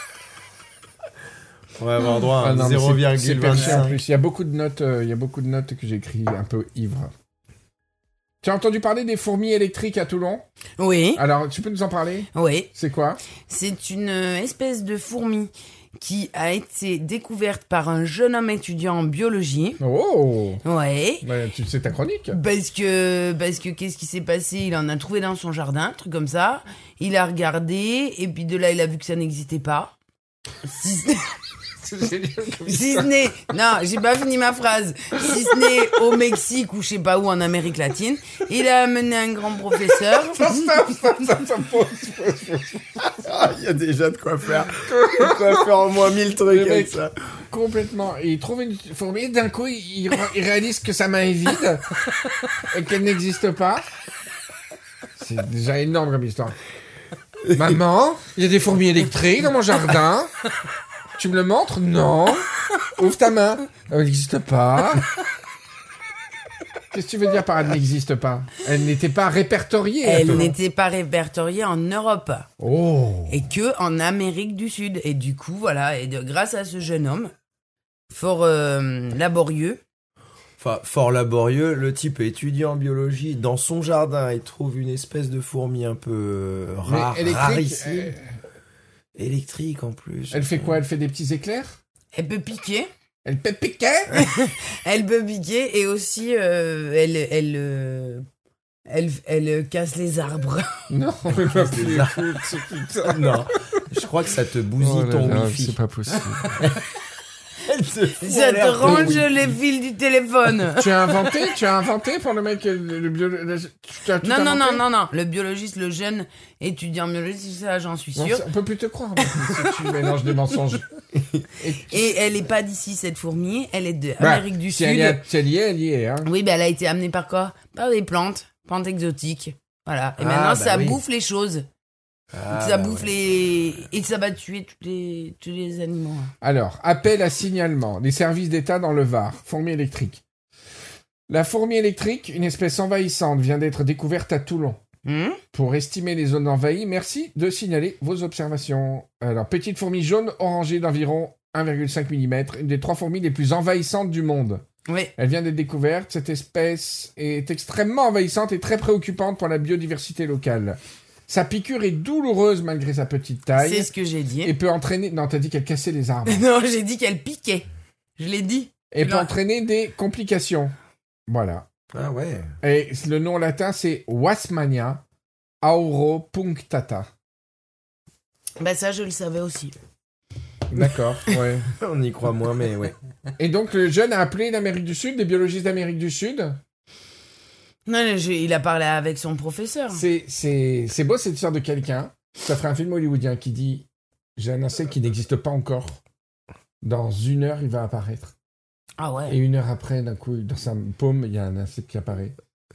On va avoir droit à Ah un non, mais c'est- c'est perché en 0,25. plus. Il y a beaucoup de notes, euh, il y a beaucoup de notes que j'ai écrites un peu ivre. Tu as entendu parler des fourmis électriques à Toulon Oui, Alors tu peux nous en parler oui. C'est quoi C'est une euh, espèce de fourmi qui a été découverte par un jeune homme étudiant en biologie. Oh Ouais. Ouais, tu sais ta chronique Parce que, parce que qu'est-ce qui s'est passé Il en a trouvé dans son jardin, un truc comme ça. Il a regardé, et puis de là, il a vu que ça n'existait pas. Si ce n'est- si ce n'est. Non, j'ai pas fini ma phrase. Si ce n'est au Mexique ou je sais pas où, en Amérique latine. Il a amené un grand professeur. Ah, Il y a déjà de quoi faire. De quoi faire au moins 1000 trucs Le avec mec. ça. Complètement. Et il trouve une fourmi et d'un coup, il, il re- il réalise que sa main est vide et qu'elle n'existe pas. C'est déjà énorme comme histoire. Maman, il y a des fourmis électriques dans mon jardin. Tu me le montres Non. Ouvre ta main. Elle n'existe pas. Qu'est-ce que tu veux dire par elle n'existe pas Elle n'était pas répertoriée. Elle Attends. n'était pas répertoriée en Europe. Oh. et que en Amérique du Sud. Et du coup, voilà, et de, grâce à ce jeune homme, fort euh, laborieux, Enfin, fort laborieux, le type est étudiant en biologie. Dans son jardin, il trouve une espèce de fourmi un peu euh, Mais rare, électrique, rarissime. euh, Électrique en plus. elle fait quoi Elle fait des petits éclairs elle peut piquer, Elle hein? peut piquer elle peut piquer, et aussi, euh, elle, elle, euh, elle, elle, euh, casse les arbres. Non, mais pas plus. putain. Non, je crois que ça te bousille Oh là ton là, wifi. C'est pas possible. Elle te fout en Ça te l'air. range oui. les fils du téléphone. tu as inventé, tu as inventé pour le mec, euh, le bio. le- tu as tout Non, non, non, inventé non, non. Le biologiste, le jeune étudiant en biologie, ça, j'en suis Non, sûre. c'est- On peut plus te croire maintenant, si tu mélanges des mensonges. Et elle est pas d'ici, cette fourmi. Elle est de Bah, Amérique du si Sud. elle y est, si elle y est, elle y est. Hein. Oui, bah, elle a été amenée par quoi Par des plantes, plantes exotiques. Voilà. Et Ah, maintenant, bah ça oui. bouffe les choses. Ah, ça bah bouffe ouais. les. Et ça va tuer tous les, tous les animaux. hein. Alors, appel à signalement. Les services d'État dans le Var. Fourmi électrique. La fourmi électrique, une espèce envahissante, vient d'être découverte à Toulon. Hmm Pour estimer les zones envahies, merci de signaler vos observations. Alors, petite fourmi jaune orangée d'environ 1,5 mm, une des trois fourmis les plus envahissantes du monde. oui. Elle vient d'être découverte. Cette espèce est extrêmement envahissante et très préoccupante pour la biodiversité locale. Sa piqûre est douloureuse malgré sa petite Ah, C'est taille ce que j'ai et dit. peut entraîner. Non, t'as dit qu'elle cassait les arbres. non, j'ai dit qu'elle piquait. Je l'ai dit. et peut Non. entraîner des complications. Voilà. Ah ouais. Et le nom latin, c'est Wasmania auropunctata. Bah ça, je le savais aussi. D'accord, ouais. On y croit moins, mais ouais. Et donc, le jeune a appelé l'Amérique du Sud, des biologistes d'Amérique du Sud. Non, non, je- il a parlé avec son professeur. C'est- C'est c'est beau cette histoire de quelqu'un. Ça ferait un film hollywoodien qui dit J'ai un insecte qui n'existe pas encore. Dans une heure, il va apparaître. Ah ouais. Et une heure après, d'un coup, dans sa paume, il y a un insecte qui apparaît.